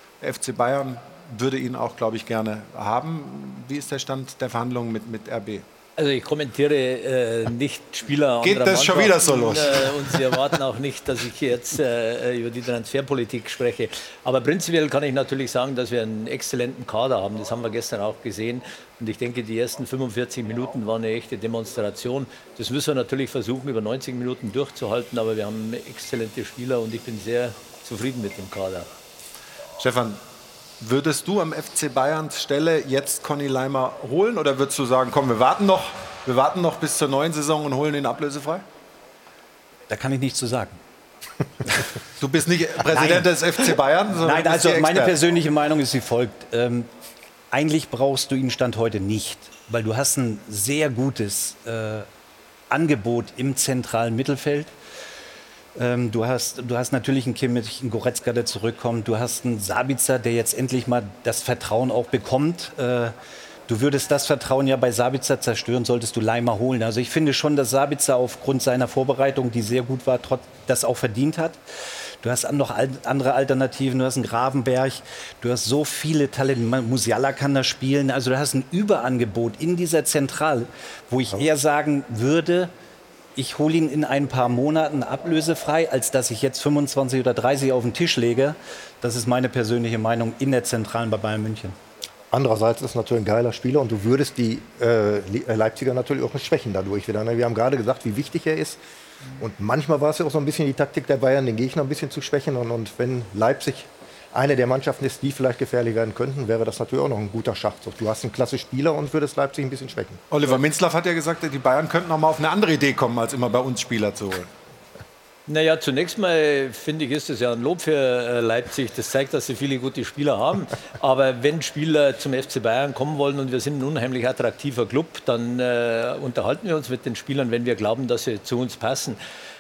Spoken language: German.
der FC Bayern würde ihn auch, glaube ich, gerne haben. Wie ist der Stand der Verhandlungen mit, mit RB? Also ich kommentiere äh, nicht Spieler Geht das schon wieder so los? Äh, und Sie erwarten auch nicht, dass ich jetzt äh, über die Transferpolitik spreche. Aber prinzipiell kann ich natürlich sagen, dass wir einen exzellenten Kader haben. Das haben wir gestern auch gesehen. Und ich denke, die ersten 45 Minuten waren eine echte Demonstration. Das müssen wir natürlich versuchen, über 90 Minuten durchzuhalten. Aber wir haben exzellente Spieler und ich bin sehr zufrieden mit dem Kader. Stefan, Würdest du am FC Bayerns Stelle jetzt Conny Leimer holen oder würdest du sagen, komm, wir warten noch, wir warten noch bis zur neuen Saison und holen ihn ablösefrei? Da kann ich nichts zu sagen. Du bist nicht Präsident Nein. des FC Bayern? Nein, also meine persönliche Meinung ist wie folgt. Ähm, eigentlich brauchst du ihn Stand heute nicht, weil du hast ein sehr gutes äh, Angebot im zentralen Mittelfeld. Ähm, du, hast, du hast natürlich einen Kimmich, einen Goretzka, der zurückkommt. Du hast einen Sabitzer, der jetzt endlich mal das Vertrauen auch bekommt. Äh, du würdest das Vertrauen ja bei Sabitzer zerstören, solltest du Leimer holen. Also ich finde schon, dass Sabitzer aufgrund seiner Vorbereitung, die sehr gut war, trotz, das auch verdient hat. Du hast noch andere Alternativen, du hast einen Gravenberg, du hast so viele Talente, Musiala kann da spielen, also du hast ein Überangebot in dieser Zentrale, wo ich eher sagen würde, ich hole ihn in ein paar Monaten ablösefrei, als dass ich jetzt 25 oder 30 auf den Tisch lege. Das ist meine persönliche Meinung in der Zentralen bei Bayern München. Andererseits ist natürlich ein geiler Spieler und du würdest die äh, Leipziger natürlich auch nicht schwächen dadurch. Ne? Wir haben gerade gesagt, wie wichtig er ist. Und manchmal war es ja auch so ein bisschen die Taktik der Bayern, den Gegner ein bisschen zu schwächen. Und, und wenn Leipzig eine der Mannschaften ist, die vielleicht gefährlich werden könnten, wäre das natürlich auch noch ein guter Schachzug. Du hast einen klasse Spieler und würdest Leipzig ein bisschen schwächen. Oliver Minzlaff hat ja gesagt, die Bayern könnten noch mal auf eine andere Idee kommen, als immer bei uns Spieler zu holen. Naja, zunächst mal finde ich, ist es ja ein Lob für äh, Leipzig. Das zeigt, dass sie viele gute Spieler haben. Aber wenn Spieler zum FC Bayern kommen wollen und wir sind ein unheimlich attraktiver Club, dann äh, unterhalten wir uns mit den Spielern, wenn wir glauben, dass sie zu uns passen.